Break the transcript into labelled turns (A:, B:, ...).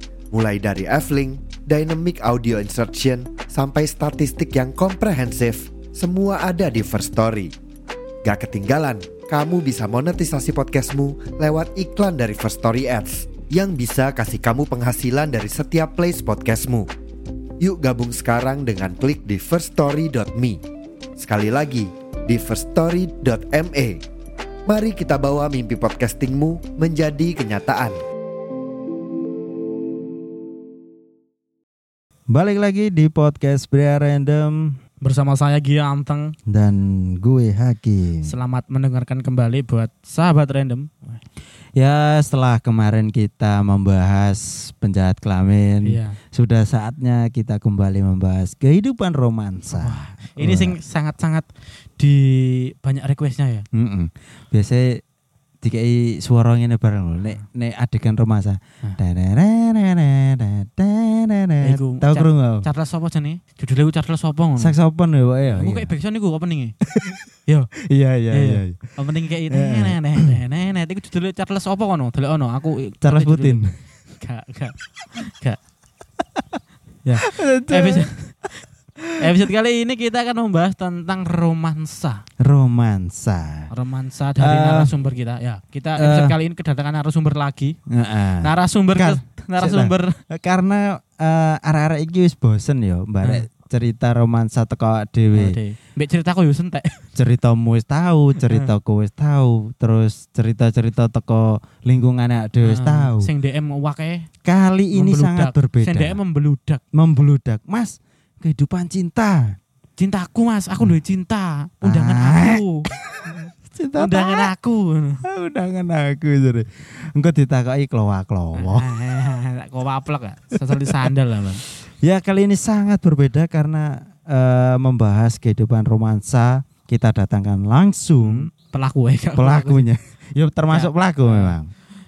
A: Mulai dari F-Link, Dynamic Audio Insertion, sampai statistik yang komprehensif, semua ada di First Story. Gak ketinggalan, kamu bisa monetisasi podcastmu lewat iklan dari First Story Ads yang bisa kasih kamu penghasilan dari setiap place podcastmu. Yuk gabung sekarang dengan klik di firststory.me. Sekali lagi, di firststory.me. Mari kita bawa mimpi podcastingmu menjadi kenyataan.
B: Balik lagi di podcast Pria Random
C: Bersama saya Gia Anteng
B: dan gue Hakim.
C: Selamat mendengarkan kembali buat sahabat random
B: Ya setelah kemarin kita membahas penjahat kelamin,
C: Iya
B: sudah saatnya kita kembali membahas kehidupan romansa.
C: Ini
B: Wah.
C: sing sangat-sangat di banyak requestnya ya
B: Mm-mm. Biasanya dikai suara ngene bareng lho, nek nek adegan romansa.
C: Iku,
B: Tahu krungu?
C: Charles apa jane? Judulnya ku Charles apa ngono
B: Saksofon ya, Pak, ya.
C: Aku kayak backsound iku openingnya Yo
B: Iya iya
C: Iya,
B: iya.
C: Opening kayak ini
B: Eh.
C: Nah nah nah Itu judulnya Charles apa ngono Delok ono aku
B: Charles Putin.
C: Gak gak Gak Ya Episode Episode kali ini kita akan membahas tentang romansa
B: Romansa.
C: romansa dari
B: Eh,
C: narasumber kita ya kita episode
B: eh.
C: kali ini kedatangan narasumber lagi
B: Heeh.
C: narasumber ke- narasumber
B: karena eh, arek-arek iki wis bosen ya barek cerita romansa teko dhewe.
C: Ade. mbek ceritaku yo sentek
B: Ceritamu wis tahu, ceritaku wis tahu, terus cerita-cerita teko lingkungan awake dhewe wis
C: Eh,
B: tahu.
C: sing DM wake
B: Kali ini
C: membeludak.
B: sangat berbeda.
C: sing DM membeludak
B: Membludak. Mas, kehidupan cinta.
C: cintaku mas aku duwe cinta undangan
B: Ah.
C: aku
B: Cinta
C: undangan
B: tak?
C: aku
B: Undangan aku jare. Engko ditakoki klowa-klowo.
C: tak kok waplek ya sesali sandal lah bang
B: Ya kali ini sangat berbeda karena eh, membahas kehidupan romansa kita datangkan langsung
C: pelaku ya
B: pelakunya. Ya termasuk
C: Ya.
B: pelaku memang.